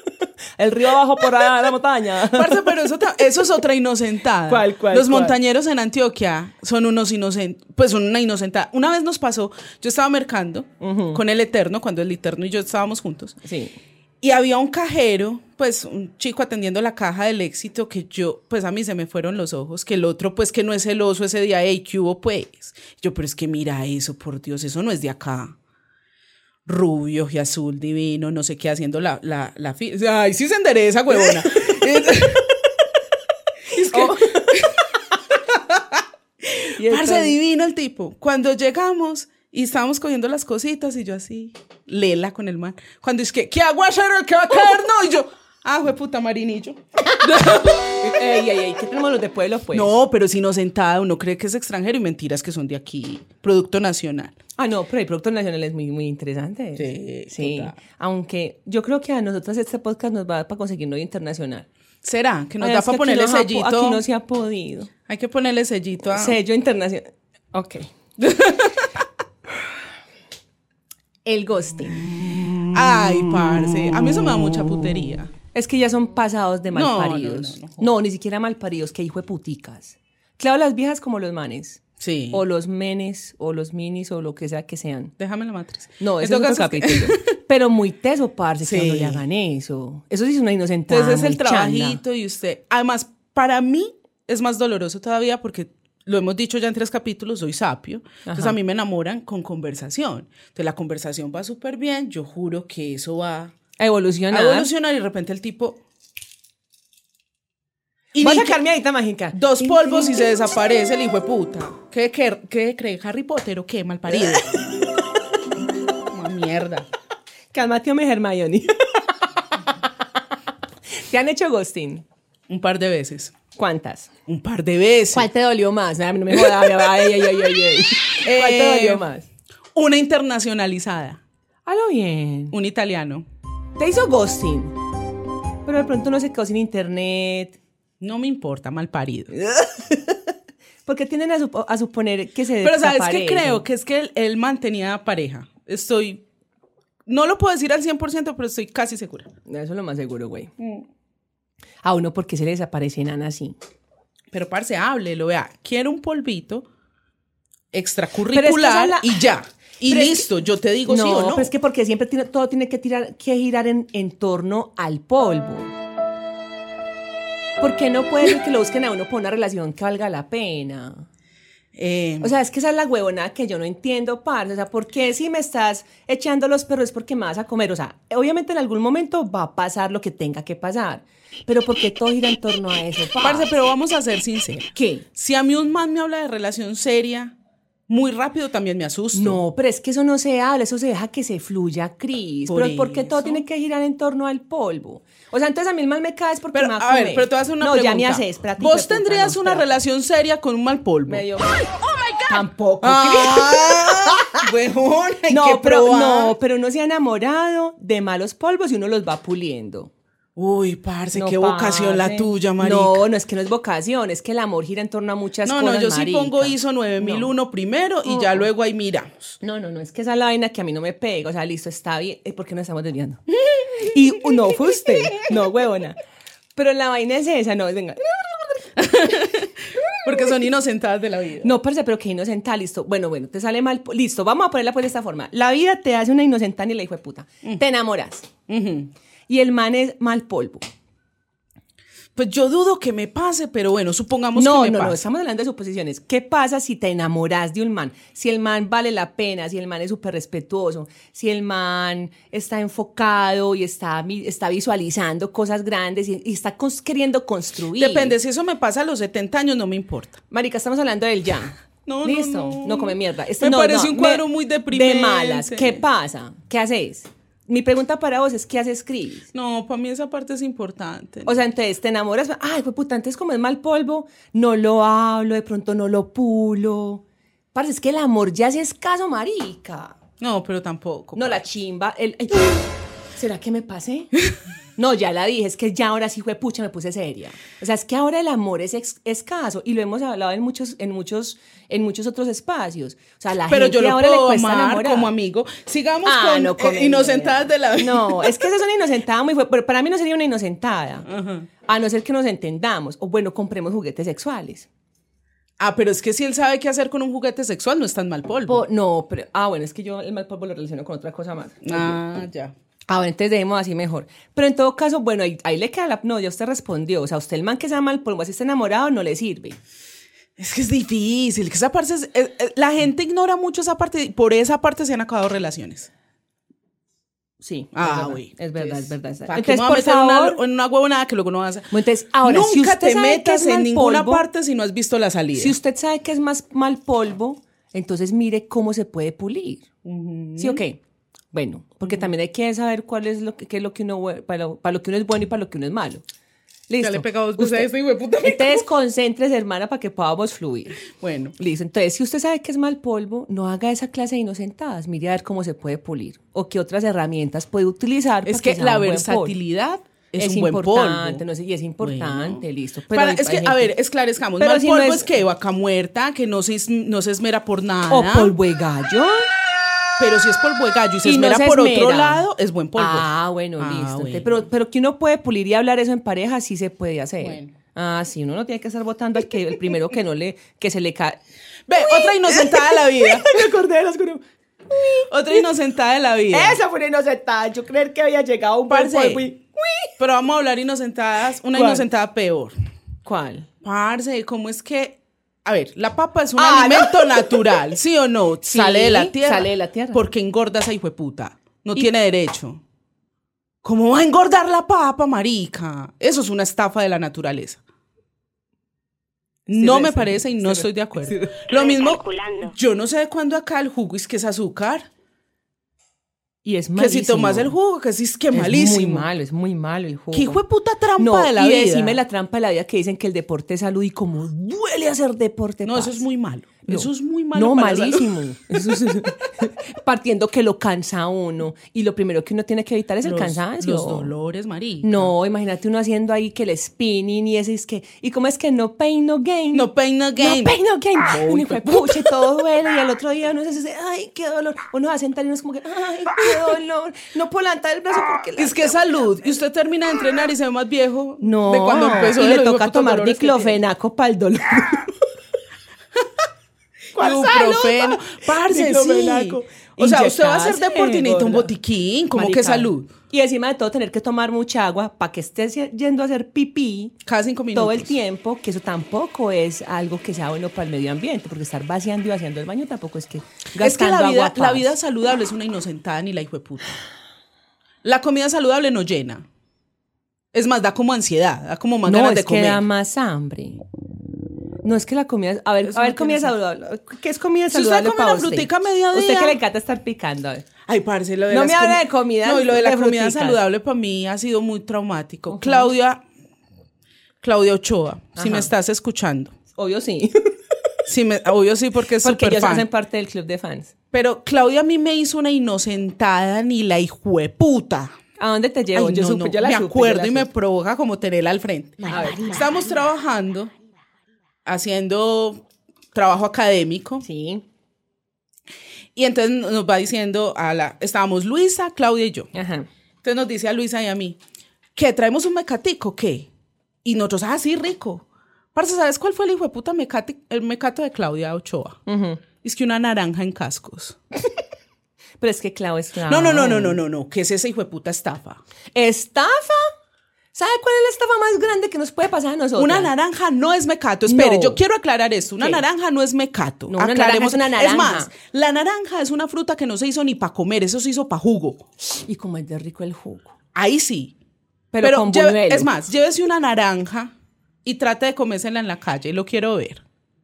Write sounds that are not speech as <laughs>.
El río abajo por allá, la montaña. Parce, pero eso, ta- eso es otra inocentada. ¿Cuál, cuál, Los cuál? montañeros en Antioquia son unos inocentes, pues son una inocentada. Una vez nos pasó, yo estaba mercando con el Eterno, cuando el Eterno y yo estábamos juntos, Sí. y había un cajero, pues un chico atendiendo la caja del éxito que yo, pues a mí se me fueron los ojos, que el otro pues que no es el oso ese día, hey, ¿qué hubo pues? Yo, pero es que mira eso, por Dios, eso no es de acá. Rubio y azul divino, no sé qué, haciendo la, la, la fi- Ay, sí se endereza, huevona. <laughs> es que, Parce, Y entonces- divino el tipo. Cuando llegamos y estábamos cogiendo las cositas y yo así, lela con el man. Cuando es que, ¿qué aguacero el que va a caer? No, y yo, ah, fue puta marinillo. Ey, ey, ey, ¿qué tenemos los de pueblo, pues? No, pero si no sentada, uno cree que es extranjero y mentiras que son de aquí, producto nacional. Ah, no, pero hay productos nacionales muy, muy interesantes. Sí, Sí. total. Aunque yo creo que a nosotras este podcast nos va para conseguir novio internacional. ¿Será? Que nos Ay, da es que para aquí ponerle no se ha po- sellito. Ah. Aquí no se ha podido. Hay que ponerle sellito a. Sello internacional. Ok. <laughs> El ghosting. Ay, parce. A mí eso me da mucha putería. Es que ya son pasados de No, no, no, malparidos. no, No, no. ni siquiera malparidos, que hijo de puticas. Claro, las viejas como los manes. Sí. O los menes, o los minis, o lo que sea que sean. Déjame la matriz. No, En ese es todo otro caso que- capítulo. <laughs> Pero muy teso, parce, Sí. que a uno le hagan eso. Eso sí es una inocentada. Entonces es el muy chanda. trabajito y usted. Además, para mí es más doloroso todavía porque lo hemos dicho ya en tres capítulos, soy sapio. Entonces Ajá. a mí me enamoran con conversación. Entonces la conversación va súper bien, yo juro que eso va Evolucionar. a evolucionar y de repente el tipo... Y Voy a ni sacar que- mi adita mágica. dos polvos y se desaparece el hijo de puta. ¿Qué, qué, qué cree Harry Potter o qué? <laughs> Malparido. Una mierda. Calmate, hombre, Hermione. <laughs> ¿Te han hecho ghosting? Un par de veces. ¿Cuántas? Un par de veces. ¿Cuál te dolió más? No, no me jodas. ay, ay, ay, ay, ay. <laughs> ¿Cuál te Eh, dolió más? Una internacionalizada. Halo bien. Un italiano. Te hizo ghosting. Pero de pronto no se quedó sin internet. No me importa, malparido. Eh, Porque tienden a, supo- a suponer que se Pero ¿sabes qué desaparece. creo? Que es que él, él mantenía pareja. Estoy... No lo puedo decir al 100%, pero estoy casi segura. Eso es lo más seguro, güey. A uno porque se le desaparecen nana así. Pero parce, hable, lo vea. Quiero un polvito Pero es que esa extracurricular es la- y ya. Y Pero es listo, yo te digo sí o no. pero es que porque siempre tiene- todo tiene que, tirar, que girar en, en torno al polvo. ¿Por qué no puede ser que lo busquen a uno por una relación que valga la pena? Eh, O sea, es que esa es la huevonada que yo no entiendo, parce. O sea, ¿por qué si me estás echando los perros es porque me vas a comer? O sea, obviamente en algún momento va a pasar lo que tenga que pasar. Pero ¿por qué todo gira en torno a eso, parce? Parce, pero vamos a ser sinceros. ¿Qué? Si a mí un man me habla de relación seria, muy rápido también me asusto. No, pero es que eso no se habla, eso se deja que se fluya, Cris. Por pero porque todo eso. tiene que girar en torno al polvo. O sea, entonces a mí el mal me caes porque Pero, me va a ver, comer. pero te voy a hacer una no, pregunta. ya me haces, espérate. hijo de ¿Vos puta, tendrías no, una espérate. ¡Oh, relación seria con un mal polvo? Medio- Tampoco. <laughs> Ah, huevón, hay no, que pero, probar. no, pero uno se ha enamorado de malos polvos y uno los va puliendo. Uy, parce, No, qué vocación la parce. tuya, marica. No, no es que no es vocación, es que el amor gira en torno a muchas no, cosas. no, yo sí marica. pongo ISO No. 9001 primero y ya luego ahí miramos. No, no, no, es que esa es la vaina que a mí no me pega. O sea, listo, está bien. Eh, ¿Por qué nos estamos desviando? Y uh, no fue usted. No, huevona. Pero la vaina es esa, no, venga. Porque son inocentadas de la vida. No, parce, pero que inocenta, listo. Bueno, bueno, te sale mal. Listo, vamos a ponerla por esta forma. La vida te hace una inocenta ni la hijo de puta. Te enamoras. Ujú. Y el man es mal polvo. Pues yo dudo que me pase, pero bueno, supongamos No, que me no, no, pase. estamos hablando de suposiciones. ¿Qué pasa si te enamoras de un man? Si el man vale la pena, si el man es súper respetuoso, si el man está enfocado y está, mi- está visualizando cosas grandes y, y está cons- queriendo construir. Depende, si eso me pasa a los 70 años, no me importa. Marica, estamos hablando del ya. <laughs> No, no, Listo, no. come mierda. Este- Me no, parece no, un cuadro muy De deprimente. malas. ¿Qué pasa? ¿Qué haces? Mi pregunta para vos es, ¿qué haces, Cris? No, para mí esa parte es importante. O sea, entonces te enamoras, ay, pues puta, antes como es mal polvo, no lo hablo, de pronto no lo pulo. Parce, es que el amor ya es escaso, marica. no, pero tampoco. No, la chimba, el... <laughs> ay, ¿Será que me pasé? No, ya la dije, es que ya ahora sí fue pucha, me puse seria. O sea, es que ahora el amor es ex- escaso y lo hemos hablado en muchos, en muchos, en muchos otros espacios. O sea, la pero gente yo lo ahora le puedo cuesta amar enamorar. como amigo. Sigamos Ah, con no, eh, come inocentadas mierda. de la vida. No, es que eso es una inocentada muy fuerte. Pero para mí no sería una inocentada. A no ser que nos entendamos. O bueno, compremos juguetes sexuales. Ah, pero es que si él sabe qué hacer con un juguete sexual, no es tan mal polvo. Po- no, pero. Ah, bueno, es que yo el mal polvo lo relaciono con otra cosa más. ah, ya. Ah, bueno, entonces dejemos así mejor. Pero en todo caso, bueno, ahí, ahí le queda la. No, ya usted respondió. O sea, usted el man que sea mal polvo, así está enamorado, no le sirve. Es que es difícil, que esa parte es- es- es- la gente ignora mucho esa parte y por esa parte se han acabado relaciones. Sí. Ah, es verdad, güey. Es verdad, es verdad. es verdad. ¿Para qué me Entonces, voy a meter por en una- favor. en una huevonada que luego no vas a... Bueno, entonces, ahora, Nunca si usted te sabe que metas es en mal ninguna polvo- parte si no has visto la salida. Si usted sabe que es más mal polvo, entonces mire cómo se puede pulir. ¿Sí o qué? Bueno, porque también hay que saber cuál es lo que, qué es lo que uno bue- para lo, para lo que uno es bueno y para lo que uno es malo. Listo. le he pegado dos veces a este hijueputa. Entonces concéntrese, hermana, para que podamos fluir. Bueno, Listo. Entonces, si usted sabe que es mal polvo, no haga esa clase de inocentadas. Mire a ver cómo se puede pulir o qué otras herramientas puede utilizar. es para que que sea la un buen polvo. versatilidad es, un buen importante, polvo. no sé, y es importante, listo. Pero Para- hay- es que, hay a gente- ver, esclarezcamos. Pero mal si no polvo es- es... que vaca muerta, que no se, es- no se esmera por nada. o polvo de gallo. Pero si es polvo de gallo y se Y no esmera se por otro esmera. lado, es buen polvo. Ah, bueno, Ah, listo. Entonces, bueno. Pero, pero que uno puede pulir y hablar eso en pareja, sí se puede hacer. Bueno. Ah, sí, uno no tiene que estar votando al que el primero que no le, que se le cae. Ve, otra inocentada de la vida. Me acordé de las que Otra <laughs> inocentada de la vida. Esa fue una inocentada. Yo creer que había llegado un Parce. polvo y- Pero vamos a hablar inocentadas, una ¿Cuál? inocentada peor. ¿Cuál? Parce, ¿cómo es que A ver, la papa es un alimento natural, ¿sí o no? Sí, sale de la tierra. sale de la tierra. Porque engorda esa hijueputa. No tiene derecho. ¿Cómo va a engordar la papa, marica? Eso es una estafa de la naturaleza. no re- me sí, parece y no estoy de acuerdo. Lo mismo, Recalculando. yo no sé de cuándo acá el jugo es que es azúcar. Y es malísimo. Que si tomas el jugo, que si es que es malísimo. muy malo, es muy malo el jugo. ¿Qué hijo de puta trampa no, de la y vida? decime la trampa de la vida que dicen que el deporte es salud y como duele hacer deporte. No, eso parce. es muy malo. No. Eso es muy malo. No, para la <laughs> salud. malísimo. <laughs> Eso es- partiendo que lo cansa a uno. Y lo primero que uno tiene que evitar es el Los- cansancio. Los dolores, marica. No, imagínate uno haciendo ahí que el spinning y ese es que. ¿Y cómo es que no pain, no gain? No pain, no gain. No pain, no gain. Ay, uno fue pucha, todo duele. Y al otro día uno se dice, ay, qué dolor. Uno va a sentar y uno es como que, ay, qué dolor. No puedo levantar el brazo porque. la- Es que es salud. Y usted termina de entrenar y se ve más viejo. No, De cuando empezó y de le los toca putos tomar dolores que tiene. diclofenaco para el <laughs> dolor. ¿Cuál Ibuprofeno. salud? Parce, sí. Diclofenaco. O sea, usted va a hacer Inyectarse, deporte y necesita un gorda. botiquín. ¿Cómo Marica, que salud? Y encima de todo, tener que tomar mucha agua para que estés yendo a hacer pipí Cada cinco minutos. todo el tiempo, que eso tampoco es algo que sea bueno para el medio ambiente, porque estar vaciando y vaciando el baño tampoco es que gastando Es que la agua vida, la paz. vida saludable es una inocentada ni la hijo La comida saludable no llena. Es más, da como ansiedad, da como más no ganas es de que da comer. más hambre. No es que la comida, a ver, Eso a ver no comida tiene saludable. ¿Qué es comida Si usted saludable come para la usted? frutica a mediodía- Usted que le encanta estar picando. a ver. Ay, parce, lo de No las me hable comi- de comida, No, y lo de la de comida fruticas. saludable para mí ha sido muy traumático. Claudia, Claudia Ochoa, si me Ajá. estás escuchando. <laughs> Obvio sí, Si me, obvio sí, porque es porque súper ellos fan. hacen parte del club de fans. Pero Claudia a mí me hizo una inocentada ni la hijueputa. ¿A dónde te Ay, llevo? yo no, supe, no, yo la me supe, yo acuerdo la y me supe. provoca como tenerla al frente. A ver. Estamos trabajando, haciendo trabajo académico. Sí. Y entonces nos va diciendo a la... Estábamos Luisa, Claudia y yo. Ajá. Entonces nos dice a Luisa y a mí, que traemos un mecatico, ¿qué? Y nosotros, ah, sí, rico. Parce, ¿sabes cuál fue el hijo de puta mecati- el mecato de Claudia Ochoa? Es que una naranja en cascos. Pero es que Clau es Clau. No, no, no, no, no, no, no. ¿Qué es esa hijo de puta estafa? ¿Estafa? ¿Sabe cuál es la estafa más grande que nos puede pasar a nosotros? Una naranja no es mecato. Espere, No. yo quiero aclarar esto. Una ¿Qué? naranja no es mecato. No, una Aclaremos. naranja es una naranja. más, la naranja es una fruta que no se hizo ni para comer, eso se hizo para jugo. Y como es de rico el jugo. Ahí sí. Pero con lleve- buñuelo. Es más, llévese una naranja y trate de comérsela en la calle. Lo quiero ver.